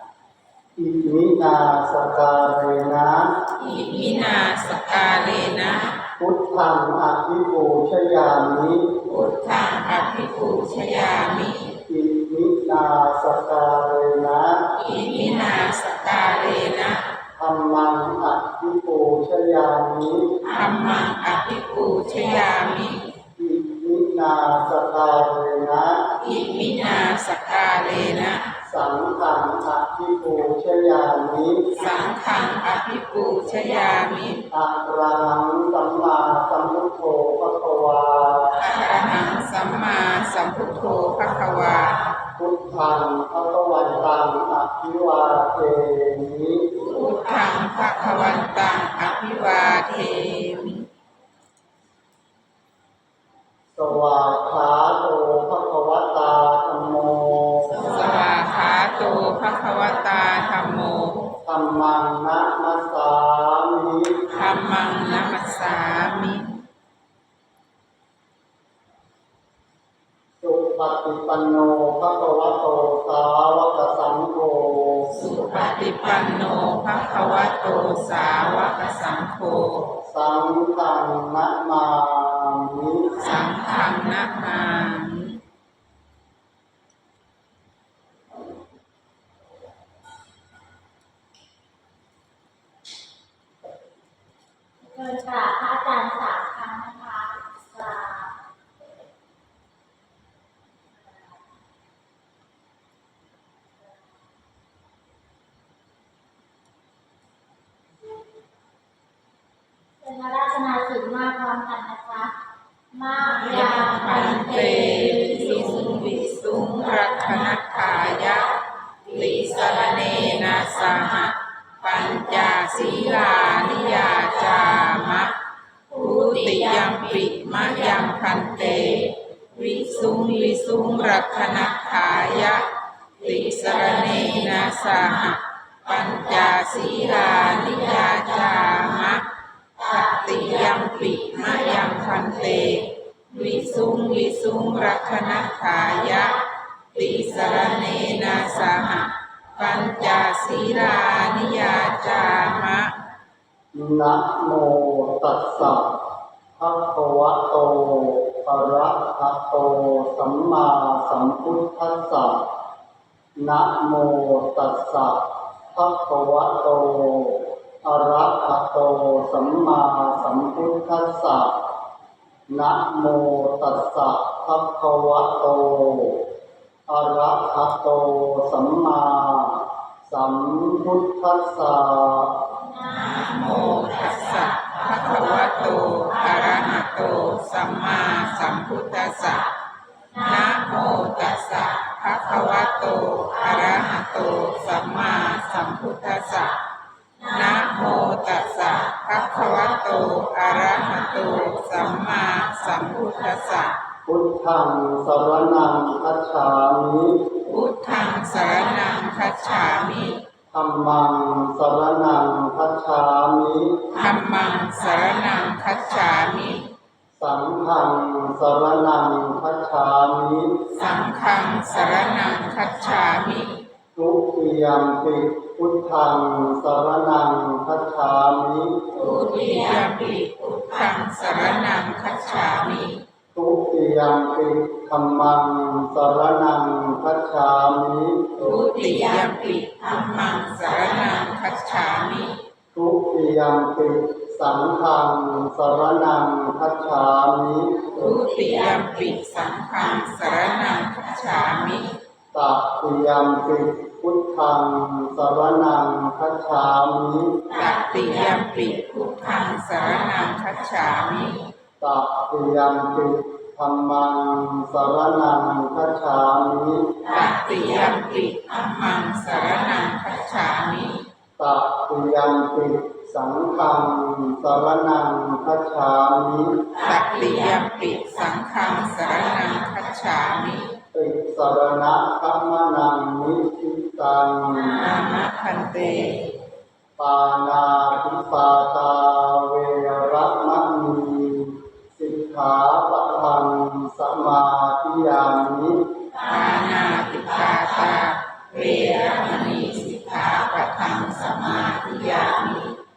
อิมินาสการเรนะอิมินาสกาเลนะพุทธังอภิปูชยามิพุทธังอภิปูชยามิอิมินาสการเรนะอิมินาสกาเลนะธรรมังอภิปูชยามิธัมมังอภิปูชยามิอิมิ นาสการเรนะอิมินาสกาเลนะ สังฆังอภิปูชยามิสังฆังอภิปูชยามิอะระหังสัมมาสัมพุทโธภะคะวาอะระหังสัมมาสัมพุทโธภะคะวา พุทธังภะคะวันตังอภิวาเทมิพุทธังภะคะวันตัง มมังนัมสสามิสุปฏิปันโนภะคะวะโตสาวกสังโฆสุปฏิปันโนภะคะวะโตสาวกสังโฆสังฆังนะมามิสังฆังนะมามิ เดินกราบพระอาจารย์สามครั้งนะคะกราบเป็นพระราชนาสิน มาพร้อมกันนะคะมายาปันเตวิสุงวิสุงรักขนัตถายะลิสรเนนะสหปัญจศีลานิยาจามะภูติยัมปิมะยังพันเต วิสุงวิสุงรักขนัตถายะลิสรเนนะสหปัญจศีลานิยาจามะ ยัมปิมะยังพันเต วิสุงวิสุงรักขณขายะ ติสรเนนะสหะปัญจศีลานิยาจามะนะโมตัสสะภะคะวะโตอะระหะโต สัมมาสัมพุทธัสสะนะโมตัสสะภะคะวะโต อะระหะโตสัมมาสัมพุทธัสสะนะโมตัสสะภะคะวะโตอะระหะโตสัมมาสัมพุทธัสสะนะโมตัสสะภะคะวะโตอะระหะโตสัมมาสัมพุทธัสสะนะโมตัสสะภะคะวะโตอะระหะโตสัมมาสัมพุทธัสสะนะโมตัสสะภะคะวะโตอะระหะโตสัมมาสัมพุ ทธัสสะพุทธังสรณังคัจฉามิพุทธังสรณังคัจฉามิธัมมังสรณังคัจฉามิธัมมังสรณังคัจฉามิ สังฆังสรณังคัจฉามิสังฆังสรณังคัจฉามิทุติยมปิพุทธังสรณังคัจฉามิทุติยมปิพุทธังสรณังคัจฉามิทุ ติยมปิธัมมังสรณังคัจฉามิทุติยมปิธัมมังสรณังคัจฉามิทุติยมปิสังฆังสรณังคัจฉามิทุติยมปิสังฆังสรณังคัจฉามิตติยมปิพุทธังสรณังคัจฉามิตติยมปิพุทธังสรณังคัจฉามิตติยมปิ ธรรมังสรณังคัจฉามิตติยมปิธัมมังสรณังคัจฉามิตติยมปิสังฆังสรณังคัจฉามิตติยมปิสังฆังสรณังคัจฉามิติสรณะคัมมนังนิสิตังนามะพันเตปานาติปาตา ปะททังสมาธิยามิปานาติปาตาเวรมณีสิกขาปะทังสมาธิยามิ